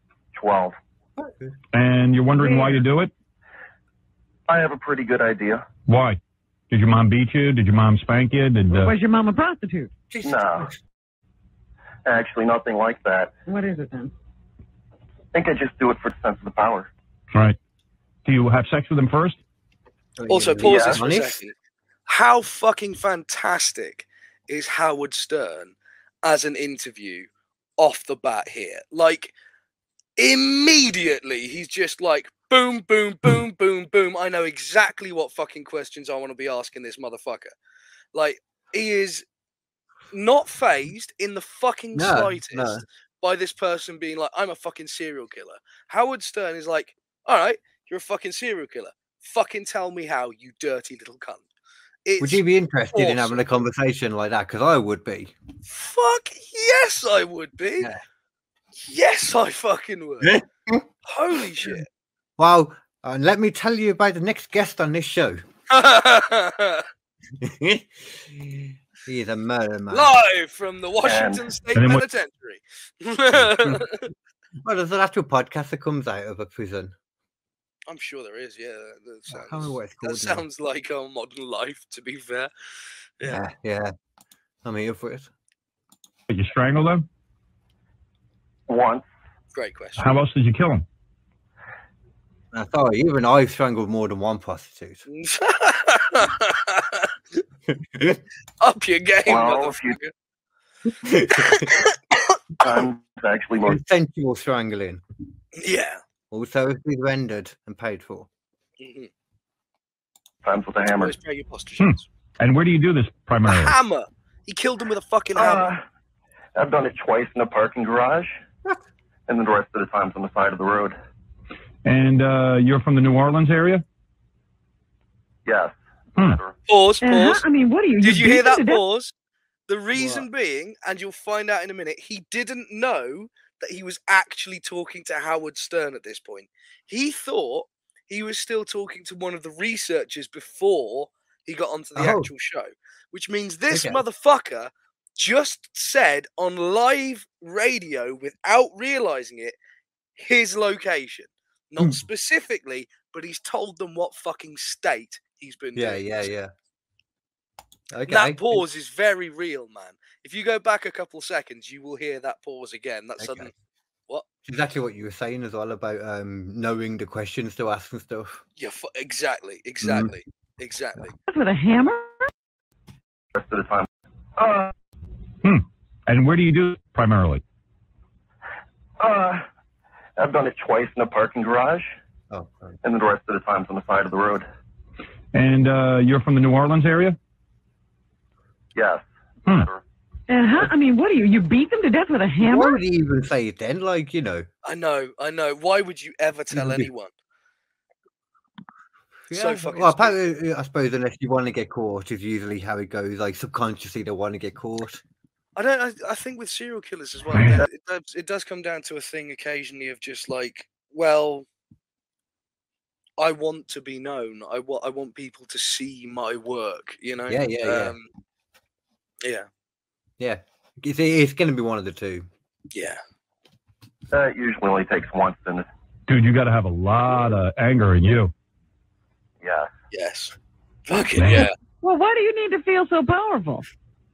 Twelve. And you're wondering why you do it? I have a pretty good idea. Why? Did your mom beat you? Did your mom spank you? Did uh, Was your mom a prostitute? No. Actually, nothing like that. What is it then? I think I just do it for the sense of the power. right? Do you have sex with them first? Also, Oh, Yeah. pause this for a Nice. second. How fucking fantastic is Howard Stern as an interview off the bat here? Like, immediately he's just like, boom, boom, boom, boom, boom. I know exactly what fucking questions I want to be asking this motherfucker. Like, he is not phased in the fucking No, slightest no. by this person being like, I'm a fucking serial killer. Howard Stern is like, all right, you're a fucking serial killer. Fucking tell me how, you dirty little cunt. It's would you be interested awesome. in having a conversation like that? Because I would be. Fuck yes, I would be. Yes, I fucking would. Holy shit. Well, uh, let me tell you about the next guest on this show. he is a murder man. Live from the Washington State and then what- Penitentiary. Well, there's an actual podcast that comes out of a prison. I'm sure there is. Yeah, that- that sounds, can't remember what it's that called now. sounds like our modern life. To be fair, Yeah, yeah. I'm here for it. Did you strangle them? Once. great question. How else did you kill them? Uh, sorry, even I've strangled more than one prostitute. Up your game, Well, if you- motherfucker. I'm actually more. Consensual strangling. Yeah. Also, if it's rendered and paid for. Mhm. Times with a hammer. Always pay your posture. Hmm. And where do you do this primarily? Hammer. He killed him with a fucking hammer. Uh, I've done it twice in a parking garage, and then the rest of the times on the side of the road. And uh, you're from the New Orleans area? Yes. Hmm. Pause. Uh-huh, Pause. I mean, what are you? Did you hear beat them to that death? pause? The reason being, and you'll find out in a minute, he didn't know that he was actually talking to Howard Stern at this point. He thought he was still talking to one of the researchers before he got onto the Oh. actual show, which means this Okay. motherfucker just said on live radio without realizing it his location. Not Hmm. specifically, but he's told them what fucking state he's been Yeah, doing yeah, this yeah. Okay. that pause is very real, man. If you go back a couple seconds, you will hear that pause again. That sudden, what? Exactly what you were saying as well about um, knowing the questions to ask and stuff. Yeah, fu- exactly, exactly, exactly. With a hammer? The Mm-hmm. rest of the time. Uh, Hmm. And where do you do it primarily? Uh, I've done it twice in a parking garage, oh, and then the rest of the times on the side of the road. And uh, you're from the New Orleans area? Yes. Hmm. Uh-huh, I mean, what are you? You beat them to death with a hammer? Why would he even say it then? Like, you know. I know, I know. Why would you ever tell Mhm. anyone? So Yeah, fucking. well, stupid. apparently, I suppose unless you want to get caught is usually how it goes. Like subconsciously, they want to get caught. I don't. I, I think with serial killers as well, yeah, it, does, it does come down to a thing occasionally of just like, well, I want to be known. I want. I want people to see my work. You know. Um, Yeah, yeah, yeah. yeah. Yeah. Yeah, it's, it's going to be one of the two. Yeah. Uh, it usually only takes once, and Dude, you got to have a lot of anger in you. yeah. Yes. Fucking Man. yeah. Well, why do you need to feel so powerful?